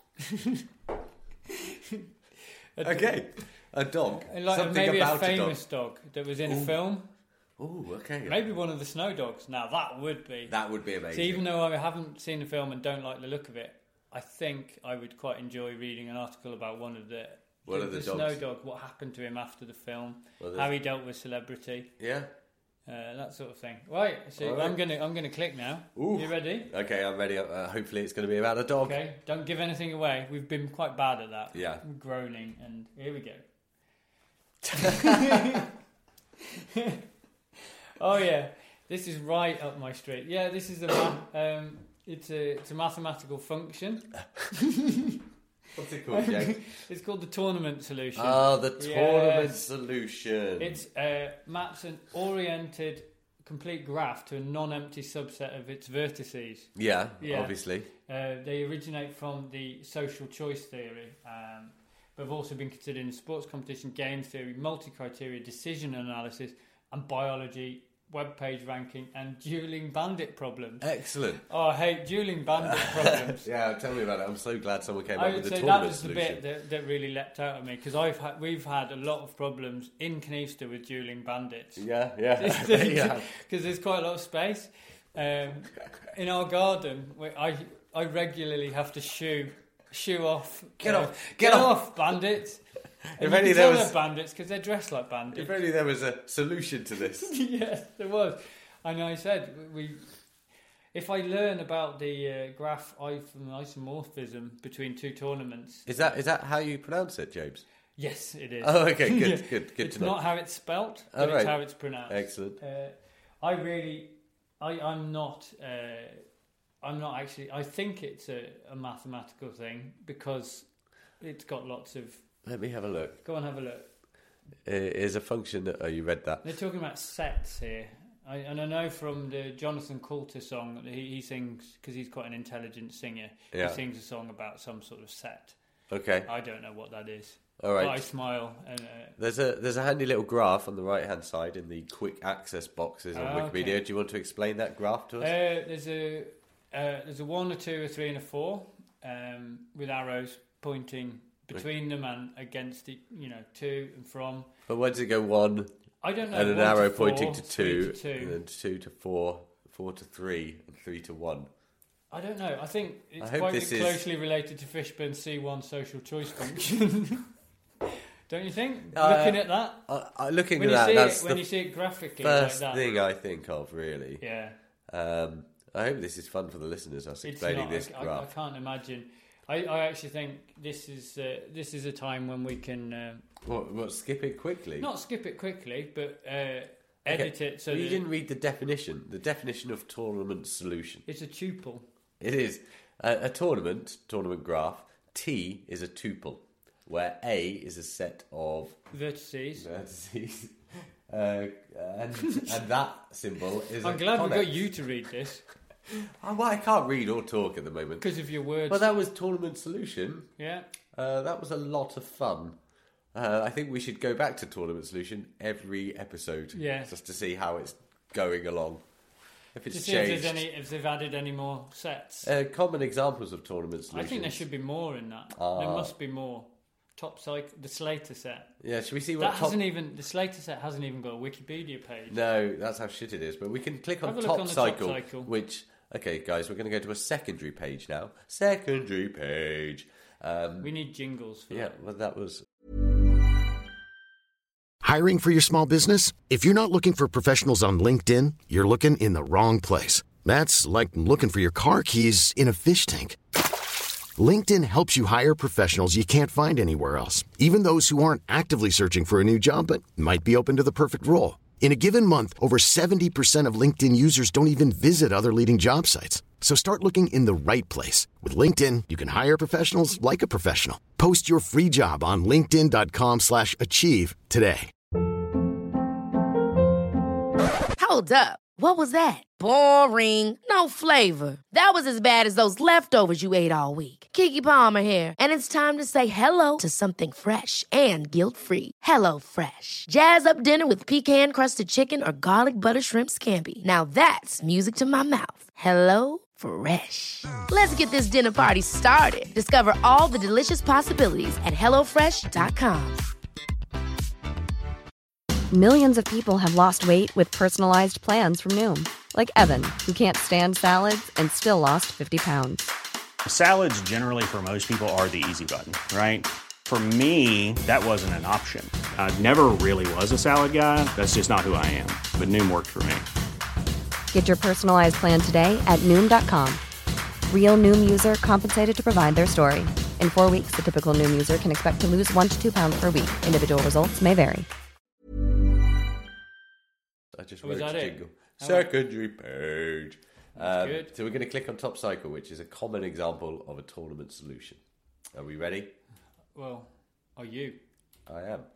Okay. A dog. Like Something maybe about a famous dog. that was in a film. dog. Ooh. Okay. Maybe one of the snow dogs. Now that would be. That would be so amazing. even though I haven't seen the film and don't like the look of it, I think I would quite enjoy reading an article about one of the One of the snow dogs. dog. What happened to him after the film? Well, there's- how he dealt with celebrity, Yeah. uh, that sort of thing. Right. So All right. I'm gonna I'm gonna click now. Ooh. You ready? Okay, I'm ready. Uh, hopefully, it's going to be about a dog. Okay. Don't give anything away. We've been quite bad at that. Yeah. Groaning and here we go. oh yeah, this is right up my street. Yeah, this is a ma- um, it's a it's a mathematical function. What's it called, James? It's called the tournament solution. Ah, the Yes. tournament solution. It's uh, maps an oriented complete graph to a non-empty subset of its vertices. yeah, Yeah. obviously. Uh, they originate from the social choice theory, um, but have also been considered in sports competition, game theory, multi criteria decision analysis, and biology, web page ranking and dueling bandit problems. Excellent. Oh, I hate dueling bandit problems. Uh, Yeah, tell me about it. I'm so glad someone came I up would with a say tournament that was the solution. bit that, that really leapt out at me because I've had, we've had a lot of problems in Kniester with dueling bandits. Yeah, yeah, yeah. because there's quite a lot of space. Um, in our garden, we, I I regularly have to shoo shoo off. Get uh, off, get off. bandits! If If only any there there was- they're bandits because they're dressed like bandits. If only there was a solution to this. yes, there was. And I said we. If I learn about the uh, graph isom- isomorphism between two tournaments, Is that is that how you pronounce it, James? yes, it is. Oh, okay, good, Yeah. good, good It's to know. not how it's spelt, Oh, but right. it's how it's pronounced. Excellent. Uh, I really, I, I'm not, uh, I'm not actually. I think it's a, a mathematical thing because it's got lots of. Let me have a look. Go and have a look. It is a function that oh, you read that. They're talking about sets here, I, and I know from the Jonathan Coulter song that he, he sings because he's quite an intelligent singer. Yeah. He sings a song about some sort of set. Okay, I don't know what that is. all But I right. smile and. Uh, There's a there's a handy little graph on the right hand side in the quick access boxes on Ah, okay. Wikipedia. Do you want to explain that graph to us? Uh, there's a uh, there's a one, a two, a three, and a four, um, with arrows pointing between them and against the you know to and from. but where does it go? One I don't know. and an uh, one arrow to four, pointing to two, three to two. and then two to four, four to three, and three to one. I don't know. I think it's hope quite this is- closely related to Fishburne C1 social choice function. don't you think? Uh, Looking at that, I, I, looking at when you that, see that's it, when the you see it graphically like first that, thing I think of, really. yeah, Um, I hope this is fun for the listeners. Us it's explaining not. this I, I, I graph. can't imagine. I, I actually think this is uh, this is a time when we can. Uh, What, what? Skip it quickly. Not skip it quickly, but uh, edit Okay. it so Well, you that didn't read the definition. The definition of tournament solution. it's a tuple. It is a, a tournament tournament graph. T is a tuple, where A is a set of Vertices. vertices, uh, and, and that symbol is. I'm a glad we comet. got you to read this Oh, well, I can't read or talk at the moment. because of your words. Well, that was tournament solution. yeah. Uh, that was a lot of fun. Uh, I think we should go back to Tournament Solution every episode, Yeah. just to see how it's going along. If it's Just see if changed, there's any if they've added any more sets. uh, common examples of Tournament I Solution. think there should be more in that. Ah. There must be more. Top psych the Slater set. Yeah, should we see what That top? hasn't even the Slater set hasn't even got a Wikipedia page. No, that's how shit it is. But we can click on Have a look top on the top cycle, cycle. which okay, guys, we're going to go to a secondary page now. Secondary page. Um, We need jingles for yeah, that. well, that was Hiring for your small business? If you're not looking for professionals on LinkedIn, you're looking in the wrong place. That's like looking for your car keys in a fish tank. LinkedIn helps you hire professionals you can't find anywhere else, even those who aren't actively searching for a new job but might be open to the perfect role. In a given month, over 70% of LinkedIn users don't even visit other leading job sites. So start looking in the right place. With LinkedIn, you can hire professionals like a professional. Post your free job on linkedin.com/achieve slash achieve today. Hold up. What was that? Boring. No flavor. That was as bad as those leftovers you ate all week. Kiki Palmer here, and it's time to say hello to something fresh and guilt-free. Hello Fresh. Jazz up dinner with pecan-crusted chicken or garlic butter shrimp scampi. Now that's music to my mouth. Hello Fresh. Let's get this dinner party started. Discover all the delicious possibilities at hellofresh.com. Millions of people have lost weight with personalized plans from Noom, like Evan, who can't stand salads and still lost 50 pounds. Salads, generally, for most people, are the easy button, right? For me, that wasn't an option. I never really was a salad guy. That's just not who I am. But Noom worked for me. Get your personalized plan today at Noom.com. Real Noom user compensated to provide their story. In four weeks, the typical Noom user can expect to lose one to two pounds per week. Individual results may vary. I just Oh, wrote was a that it? jingle. Oh. Secondary page. Um, good. so we're going to click on top cycle, which is a common example of a tournament solution. Are we ready? Well, are you? I am.